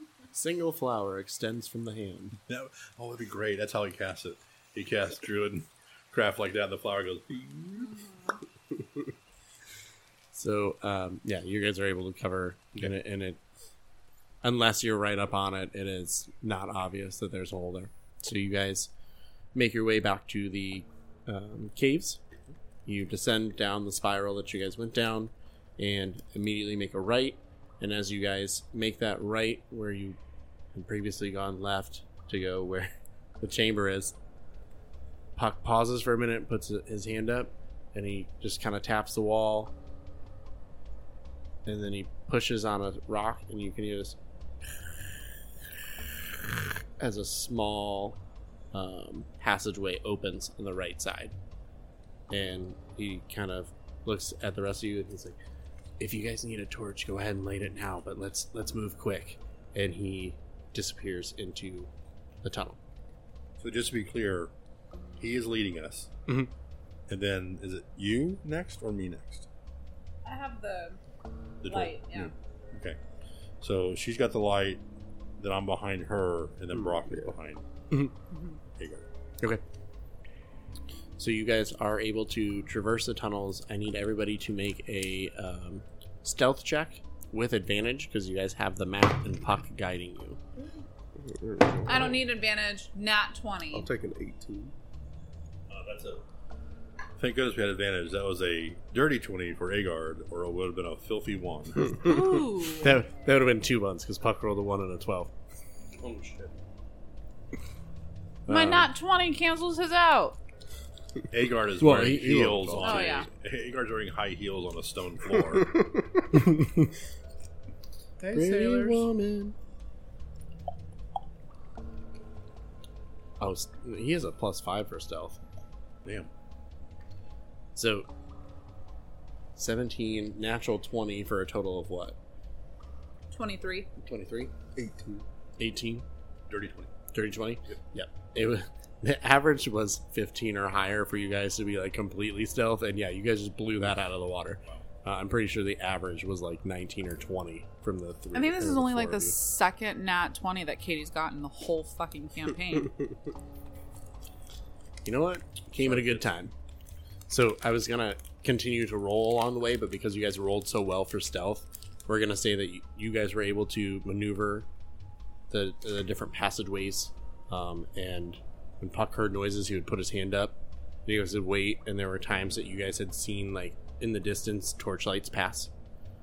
Single flower extends from the hand. That, oh, that'd be great. That's how he casts it. He casts Druid craft like that, and the flower goes. So um, yeah, you guys are able to cover in it, and it, unless you're right up on it, it is not obvious that there's a hole there. So you guys make your way back to the um, caves. You descend down the spiral that you guys went down, and immediately make a right. And as you guys make that right, where you had previously gone left to go where the chamber is, Puck pauses for a minute, puts his hand up, and he just kind of taps the wall. And then he pushes on a rock, and you can use as a small um, passageway opens on the right side, and he kind of looks at the rest of you and he's like, "If you guys need a torch, go ahead and light it now, but let's let's move quick." And he disappears into the tunnel. So just to be clear, he is leading us. Mhm. And then is it you next or me next? I have the The Light, yeah. You. Okay. So she's got the light, then I'm behind her, and then Brock is yeah. behind. Mhm. Hagar. Okay. So you guys are able to traverse the tunnels. I need everybody to make a um, stealth check with advantage because you guys have the map and puck guiding you. I don't need advantage. Nat 20. I'll take an 18. Uh, that's a. Thank goodness we had advantage. That was a dirty 20 for Aegard, or it would have been a filthy 1. Ooh. That, that would have been two ones because puck rolled a one and a twelve. oh, shit. My Um, nat 20 cancels his out. Aegard is Well, wearing he- he heels rolled on Oh, a. yeah. Aegard's wearing high heels on a stone floor. Hey, Pretty woman. Oh, he has a plus five for stealth. Damn. So, 17, natural 20 for a total of what? 23. 23? 18. 18? Dirty 20. 30, 20? Yep. Yep. It was, the average was 15 or higher for you guys to be like completely stealth, and yeah, you guys just blew that out of the water. Uh, I'm pretty sure the average was like 19 or 20 from the three. I think this is only like the second nat 20 that Kadie's gotten the whole fucking campaign. You know what? Came at a good time. So I was gonna continue to roll along the way, but because you guys rolled so well for stealth, we're gonna say that you, you guys were able to maneuver the, the different passageways. Um, and when Puck heard noises, he would put his hand up. And you guys would wait, and there were times that you guys had seen like in the distance torchlights pass,